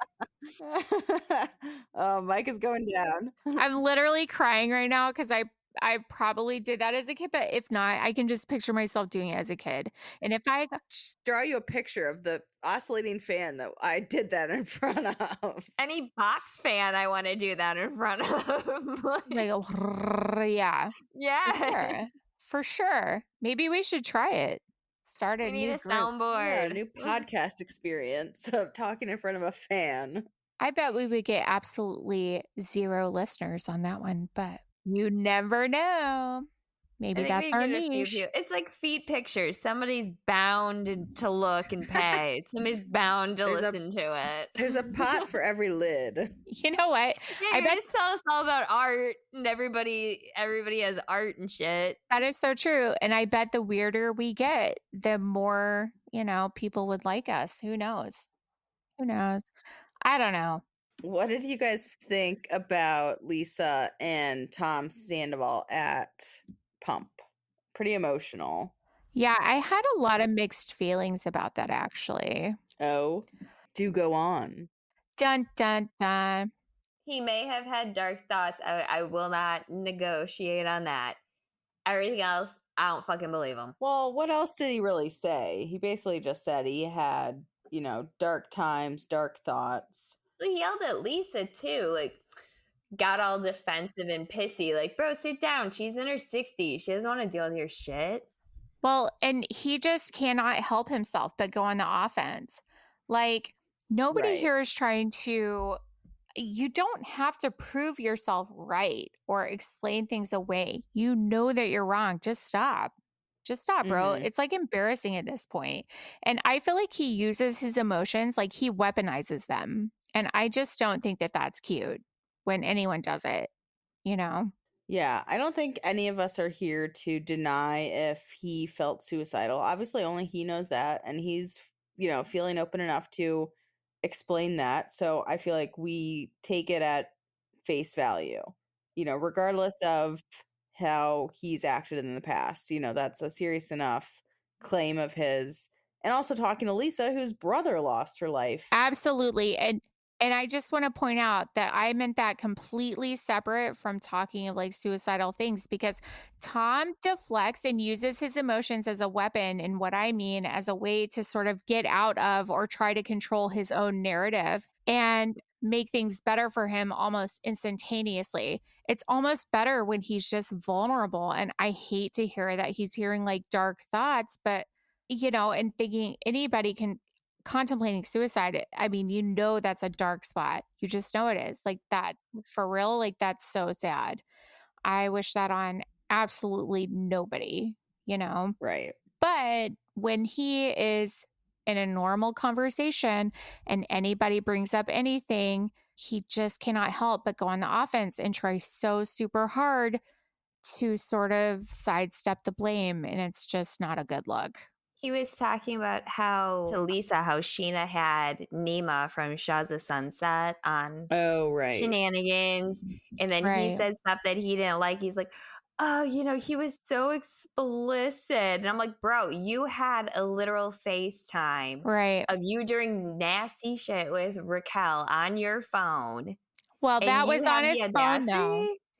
oh, Mike is going down. I'm literally crying right now because I I probably did that as a kid, but if not, I can just picture myself doing it as a kid. And if I Draw you a picture of the oscillating fan that I did that in front of. Any box fan, I want to do that in front of. like, a yeah, for yeah. sure, for sure. Maybe we should try it. Start a We new a group. Yeah, soundboard. a new podcast experience of talking in front of a fan. I bet we would get absolutely zero listeners on that one, but you never know. I Maybe that's our get a niche. It's like feed pictures. Somebody's bound to look and pay. Somebody's bound to There's a- listen to it. There's a pot for every lid. You know what? Yeah, I you bet- just tell us all about art, and everybody, everybody has art and shit. That is so true. And I bet the weirder we get, the more, you know, people would like us. Who knows? Who knows? I don't know. What did you guys think about Lisa and Tom Sandoval at Pump? Pretty emotional. Yeah, I had a lot of mixed feelings about that actually. Oh, do go on. Dun dun dun. He may have had dark thoughts. I, I will not negotiate on that. Everything else, I don't fucking believe him. Well, what else did he really say? He basically just said he had, you know, dark times, dark thoughts. He yelled at Lisa too, like got all defensive and pissy. Like, bro, sit down. She's in her 60s. She doesn't want to deal with your shit. Well, and he just cannot help himself but go on the offense. Like nobody Right. here is trying to you don't have to prove yourself right or explain things away. You know that you're wrong. Just stop. Just stop, bro. Mhm. It's like embarrassing at this point. And I feel like he uses his emotions like he weaponizes them. And I just don't think that that's cute when anyone does it, you know? Yeah, I don't think any of us are here to deny if he felt suicidal. Obviously, only he knows that, and he's, you know, feeling open enough to explain that. So I feel like we take it at face value, you know, regardless of how he's acted in the past. You know, that's a serious enough claim of his. And also talking to Lisa, whose brother lost her life. Absolutely. And and I just want to point out that I meant that completely separate from talking of like suicidal things because Tom deflects and uses his emotions as a weapon. And what I mean as a way to sort of get out of or try to control his own narrative and make things better for him almost instantaneously. It's almost better when he's just vulnerable. And I hate to hear that he's hearing like dark thoughts, but you know, and thinking anybody can contemplating suicide, I mean, you know that's a dark spot. You just know it is. Like that for real, like that's so sad. I wish that on absolutely nobody, you know. right. But when he is in a normal conversation and anybody brings up anything, he just cannot help but go on the offense and try so super hard to sort of sidestep the blame. And it's just not a good look. He was talking about how to Lisa how Scheana had Nema from Shahs of Sunset on Oh, right. shenanigans, and then he Right. said stuff that he didn't like. He's like, "Oh, you know, he was so explicit," and I'm like, "Bro, you had a literal FaceTime Right. of you doing nasty shit with Raquel on your phone." Well, that was on his phone, though.